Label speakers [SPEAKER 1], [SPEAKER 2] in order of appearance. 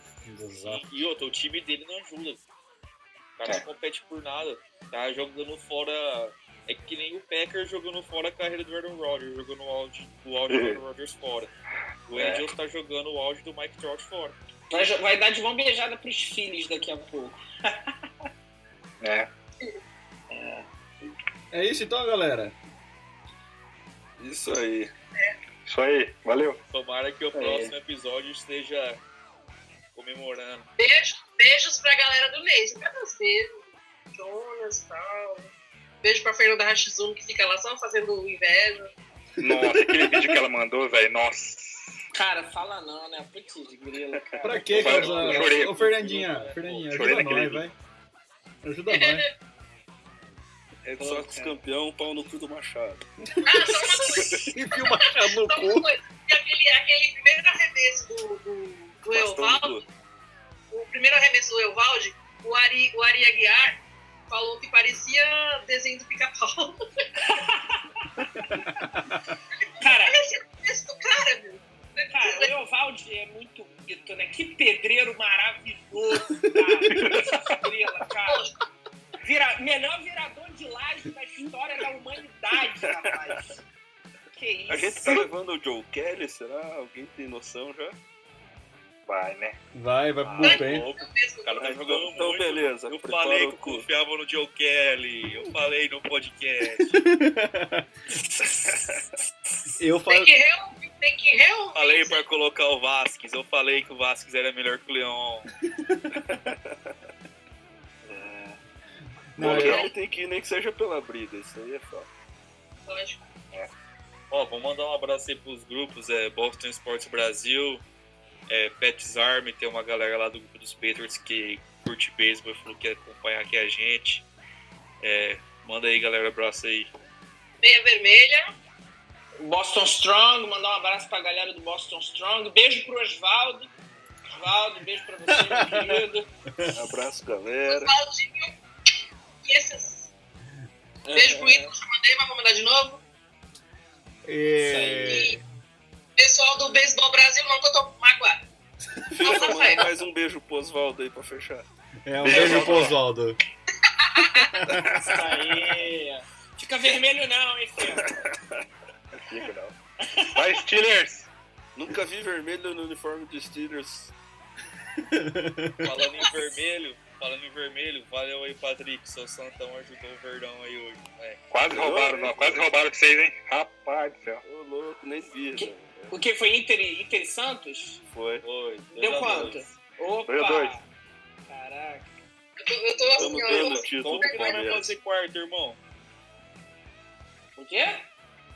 [SPEAKER 1] Exato.
[SPEAKER 2] E outra, o time dele não ajuda. O cara
[SPEAKER 3] É.
[SPEAKER 2] não compete por nada. Tá jogando fora. É que nem o Packers jogando fora a carreira do Aaron Rodgers, jogando o auge, o auge do
[SPEAKER 3] Uhum.
[SPEAKER 2] Aaron Rodgers fora. O
[SPEAKER 3] É.
[SPEAKER 2] Angels tá jogando o auge do Mike Trout fora.
[SPEAKER 4] Vai, jo- vai dar de mão beijada pros filhos daqui a pouco.
[SPEAKER 3] é.
[SPEAKER 1] É isso então, galera.
[SPEAKER 5] Isso aí. É.
[SPEAKER 3] Isso aí, valeu.
[SPEAKER 2] Tomara que o próximo episódio esteja comemorando.
[SPEAKER 6] Beijo, beijos pra galera do Neijo. Pra você, Jonas e tal. Beijo pra Fernanda Rachizuno que fica lá só fazendo inveja.
[SPEAKER 3] Nossa, aquele vídeo que ela mandou, velho, nossa.
[SPEAKER 4] Cara, fala não, né? Putz, grilo, cara.
[SPEAKER 1] Pra que
[SPEAKER 3] Vai,
[SPEAKER 1] causar?
[SPEAKER 3] chorei.
[SPEAKER 1] Ô, Fernandinha, Fernandinha,
[SPEAKER 3] Chorei
[SPEAKER 1] ajuda nós,
[SPEAKER 3] naquele
[SPEAKER 1] vai. Ajuda nós.
[SPEAKER 5] É só que os campeão, pau no cu do Machado.
[SPEAKER 6] Ah, só uma coisa.
[SPEAKER 1] Enfia o machado no
[SPEAKER 6] Só uma coisa. E Então, Aquele, aquele primeiro arremesso do, do, do
[SPEAKER 5] Bastão
[SPEAKER 6] Evaldo,
[SPEAKER 5] no cu.
[SPEAKER 6] o primeiro arremesso do Evaldi, o Ari, o Ari Aguiar falou que parecia desenho do pica-pau.
[SPEAKER 4] Cara, Laude é muito bonito, né? Que pedreiro maravilhoso, cara. Essa estrela, cara. Vira- melhor virador de laje da história da humanidade, rapaz. Que
[SPEAKER 5] A gente
[SPEAKER 4] isso.
[SPEAKER 5] tá levando o Joe Kelly, será? Alguém tem noção já?
[SPEAKER 3] Vai, né?
[SPEAKER 1] Vai, vai pro
[SPEAKER 6] Vai.
[SPEAKER 1] bullpen.
[SPEAKER 6] mesmo.
[SPEAKER 2] cara tá
[SPEAKER 5] Então,
[SPEAKER 2] jogando
[SPEAKER 5] então
[SPEAKER 2] muito.
[SPEAKER 5] beleza.
[SPEAKER 2] Eu
[SPEAKER 5] prepara
[SPEAKER 2] falei
[SPEAKER 5] o
[SPEAKER 2] que eu
[SPEAKER 5] cu.
[SPEAKER 2] confiava no Joe Kelly. Eu falei no podcast.
[SPEAKER 1] Eu
[SPEAKER 6] Tem
[SPEAKER 1] falo.
[SPEAKER 6] que reouvir, tem que reouvir.
[SPEAKER 2] Falei pra colocar o Vasquez. Eu falei que o Vasquez era melhor que o Leon.
[SPEAKER 5] Não, o
[SPEAKER 1] Não, eu-
[SPEAKER 5] Kelly tem que ir nem que seja pela briga, isso aí é fato.
[SPEAKER 6] Lógico.
[SPEAKER 2] Ó, vou mandar um abraço aí pros grupos, é Boston Sports Brasil, é, Pets Army, tem uma galera lá do grupo dos Patriots que curte beisebol e falou que ia acompanhar aqui a gente. É, manda aí, galera, abraço aí.
[SPEAKER 6] Meia vermelha.
[SPEAKER 4] Boston Strong, mandar um abraço pra galera do Boston Strong. Beijo pro Osvaldo. Osvaldo, beijo pra você, meu querido.
[SPEAKER 5] Abraço, galera.
[SPEAKER 6] Claudinho. E esses. Beijo pro Ítalo, já mandei, mas vou mandar de novo.
[SPEAKER 1] É...
[SPEAKER 6] Pessoal do Beisebol Brasil, não que eu tô magoado. Não,
[SPEAKER 5] Manda
[SPEAKER 6] Rafael.
[SPEAKER 5] mais um beijo pro Oswaldo aí pra fechar.
[SPEAKER 1] é, um beijo pro Oswaldo.
[SPEAKER 4] Isso aí. Fica vermelho não, hein, filho.
[SPEAKER 3] Fica, não. Vai, Steelers!
[SPEAKER 5] Nunca vi vermelho no uniforme dos Steelers.
[SPEAKER 2] Falando em vermelho, falando em vermelho, valeu aí, Patrick. Seu Santão ajudou o Verdão aí hoje. moleque.
[SPEAKER 3] Quase roubaram, não, quase roubaram vocês, hein? Rapaz do céu.
[SPEAKER 5] Ô, louco, nem vi.
[SPEAKER 4] Que-
[SPEAKER 5] né?
[SPEAKER 4] O que foi Inter, e- Inter e Santos?
[SPEAKER 5] Foi.
[SPEAKER 2] Oi,
[SPEAKER 4] Deu
[SPEAKER 2] dois a
[SPEAKER 4] quanto?
[SPEAKER 2] dois.
[SPEAKER 4] Opa!
[SPEAKER 3] Dois a dois.
[SPEAKER 4] Caraca.
[SPEAKER 6] Eu tô, eu tô assim,
[SPEAKER 5] Estamos
[SPEAKER 6] ó.
[SPEAKER 5] tendo
[SPEAKER 6] eu
[SPEAKER 5] o
[SPEAKER 6] tô-
[SPEAKER 5] título
[SPEAKER 2] Como
[SPEAKER 5] do
[SPEAKER 2] que nós vamos
[SPEAKER 5] Palmeiras.
[SPEAKER 2] fazer quarto, irmão?
[SPEAKER 4] O quê?